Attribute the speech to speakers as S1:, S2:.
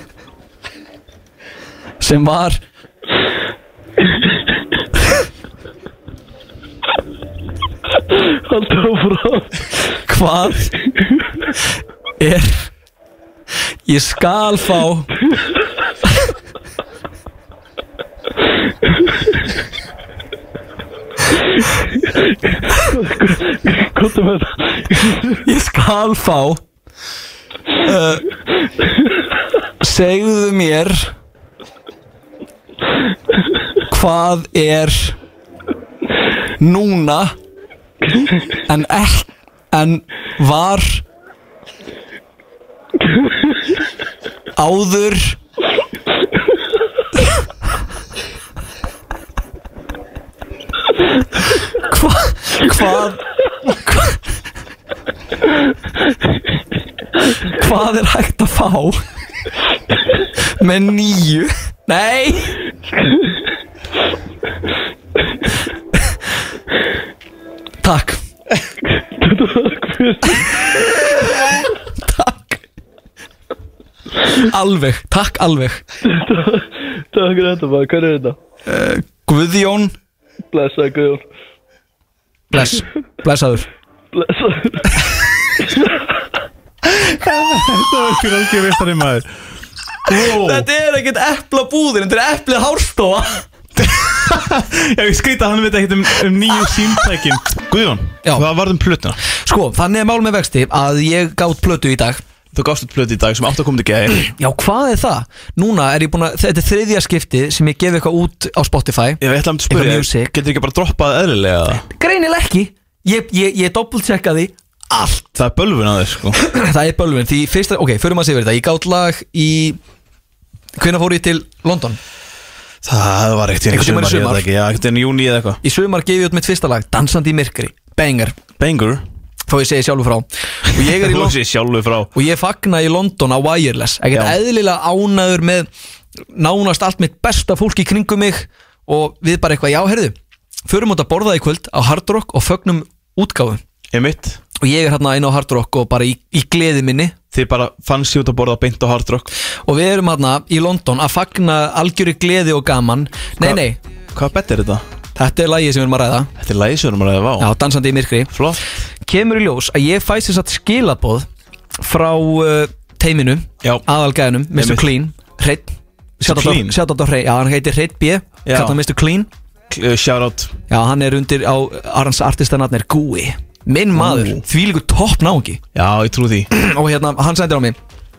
S1: sem var
S2: Haldur áfram
S1: hvað er ég skal fá
S2: Kottu með það
S1: ég skal fá uh, segðu mér hvað er núna en ekki en var áður Hva, hvað hvað er hægt að fá með nýju nei takk takk alveg, takk alveg
S2: Takk fyrir þetta maður, hvað er þetta?
S1: Guðjón,
S2: Blessaði Guðjón
S1: bless blessaður
S2: Blessaði
S3: Hver algjör veistari maður Þetta
S1: er ekkert epla búðin, þetta er eplið hárstofa
S3: Já, ég skrýta að hann veit ekkert um, um nýju símtækin Guðjón,
S1: Já.
S3: hvað varð um plötuna?
S1: sko, þannig er mál með vexti að ég gátt plötu í dag
S3: Þú gafst út plötu í dag sem átt að koma til gæði
S1: Já, hvað er það? Núna er ég búin að, þetta er þriðja skipti sem ég gef eitthvað út á Spotify
S3: Ég veit að
S1: Eitthvað
S3: spyrja,
S1: music.
S3: getur ekki bara droppað eðlilega?
S1: Greinileg ekki Ég, ég, ég doppeltsekkaði allt
S3: Það er bölvun að þeir sko
S1: Það er bölvun, því fyrsta, ok, förum að séu þetta Ég gátt lag í Hvenær fór ég til London?
S3: Það var ekkert
S1: Einhvern tímann í
S3: ég veit
S1: sumar.
S3: ekki, já, ekkert enn í júni eða eitthvað
S1: Í sumar gef ég út mitt fyrsta lag, Dansandi í myrkri Banger,
S3: Bengur,
S1: þó ég segi sjálfur frá Og ég er í
S3: þú
S1: London
S3: sé sjálfu frá
S1: og ég fagna í London á Wireless ekkert
S3: Já.
S1: eðlilega ánæður með nánast allt mitt besta fólk í kringum mig og við bara eitthvað já, herðu förum út að borða í kvöld á Hard Rock og fögnum útgáfu
S3: Ég mitt,
S1: og ég er hérna inn á Hard Rock og bara í, í gleði minni
S3: þið bara fannst ég út að borða beint á Hard Rock
S1: og við erum hérna í London að fagna algjöri gleði og gaman nei,
S3: Hva-
S1: nei,
S3: Hvað bett er þetta?
S1: þetta er lagið sem við erum að ræða
S3: Þetta er lægisörum að ræða, vá
S1: já, dansandi í myrkri
S3: Flott
S1: kemur í ljós að ég fæst þess að skilaboð frá uh, teiminu,
S3: Já.
S1: aðalgæðinum Mr.
S3: Einmitt.
S1: Clean, Hreitt
S3: Clean?
S1: Sjátt á Hreitt, já hann heitir Hreitt B
S3: Já.
S1: kallar hann Mr. Clean,
S3: Kl- uh, Shoutout
S1: já hann er undir á Arans artistanarnir Gúi minn maður, því líku topp náungi
S3: Já, ég trú því
S1: og hérna hann sendir á mig